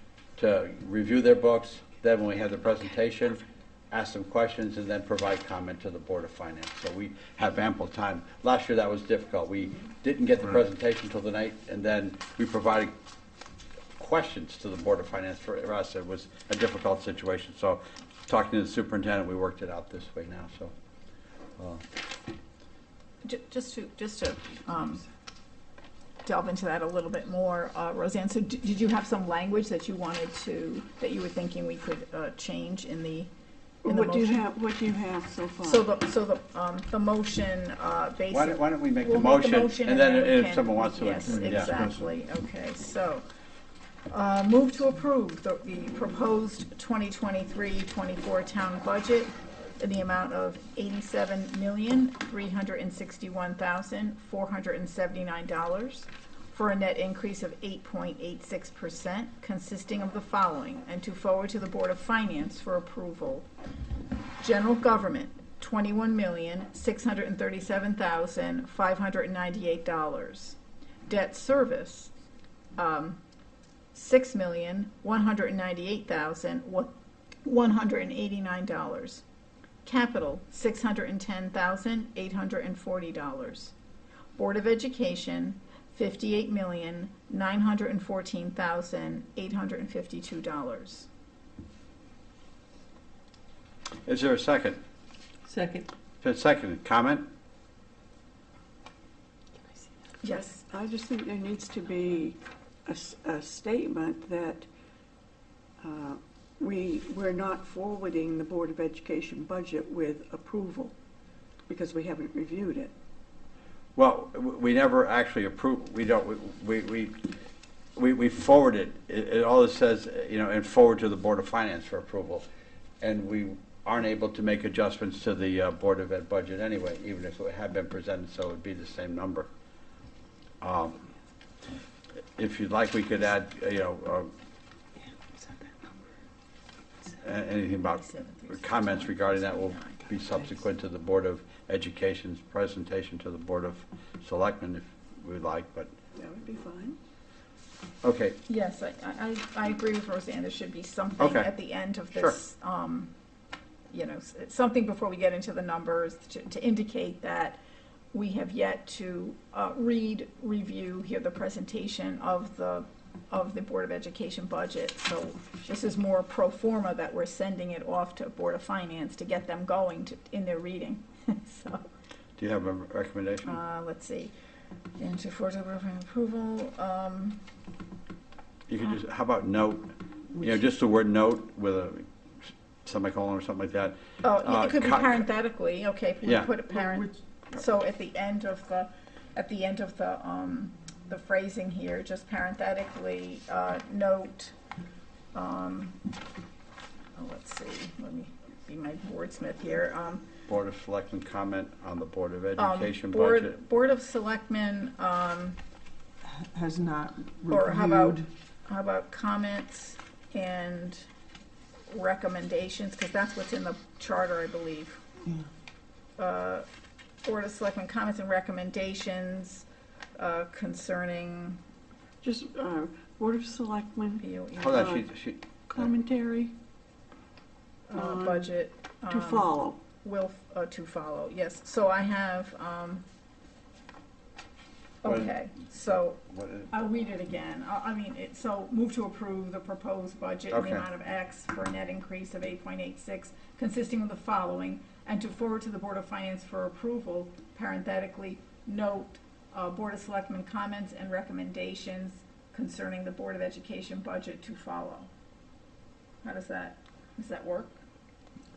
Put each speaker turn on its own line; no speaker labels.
to review their books, then when we have the presentation, ask them questions, and then provide comment to the Board of Finance. So we have ample time. Last year, that was difficult. We didn't get the presentation till the night, and then we provided questions to the Board of Finance. For us, it was a difficult situation. So talking to the superintendent, we worked it out this way now, so.
Ju- Just to, just to um, delve into that a little bit more, uh, Roseanne, so d- did you have some language that you wanted to, that you were thinking we could uh, change in the, in the
What do you
motion?
have, what do you have so far?
So the, so the, um, the motion uh, basically.
Why don't, why don't we make the
We'll
motion? And then
we
if
can-
someone wants to.
Yes,
yeah.
exactly, okay, so, uh, move to approve the, the proposed 2023-24 town budget in the amount of $87,361,479 for a net increase of 8.86%, consisting of the following, and to forward to the Board of Finance for approval. General government, twenty-one million, six hundred and thirty-seven thousand, five hundred and ninety-eight dollars. Debt service, um, six million, one hundred and ninety-eight thousand, one hundred and eighty-nine dollars. Capital, six hundred and ten thousand, eight hundred and forty dollars. Board of Education, fifty-eight million, nine hundred and fourteen thousand, eight hundred and fifty-two dollars.
Is there a second?
Second.
Been seconded. Comment?
Yes.
I just think there needs to be a, s- a statement that uh, we, we're not forwarding the Board of Education budget with approval because we haven't reviewed it.
Well, w- we never actually approve, we don't, we, we, we, we forward it. It, it all it says, you know, and forward to the Board of Finance for approval. And we aren't able to make adjustments to the uh, Board of Ed budget anyway, even if it had been presented, so it'd be the same number. Um, If you'd like, we could add, you know, uh, a- anything about comments regarding that will be subsequent to the Board of Education's presentation to the Board of Selectmen if we'd like, but,
That would be fine.
okay,
Yes, I, I, I I agree with Roseanne, there should be something
Okay.
at the end of
Sure.
this, um, you know, s- something before we get into the numbers to, to indicate that we have yet to, uh, read, review, hear the presentation of the, of the Board of Education budget. So this is more pro forma that we're sending it off to Board of Finance to get them going to, in their reading, so.
do you have a recommendation?
Uh, let's see, and to forward to Board of Finance approval, um,
You could just, how about note, you know, just the word note with a semicolon or something like that?
Oh, yeah,
Uh,
it could be
co-
parenthetically, okay, if we
Yeah.
put a parent, so at the end of the, at the end of the, um, the phrasing here, just parenthetically, uh, note, um, oh, let's see, let me be my wordsmith here, um,
Board of Selectmen comment on the Board of
um,
Education budget.
Board, Board of Selectmen, um,
Has not
Or how about,
reviewed.
how about comments and recommendations, because that's what's in the charter, I believe.
Yeah.
Uh, Board of Selectmen comments and recommendations uh, concerning
Just uh, Board of Selectmen
Hold
BOE
on, she, she,
commentary
uh, budget.
to
um,
follow.
Will, uh, to follow, yes, so I have, um,
Well-
okay, so
what is-
I'll read it again. I, I mean, it, so move to approve the proposed budget in the
Okay.
amount of X for a net increase of eight point eight six, consisting of the following, and to forward to the Board of Finance for approval, parenthetically, note, uh, Board of Selectmen comments and recommendations concerning the Board of Education budget to follow. How does that, does that work?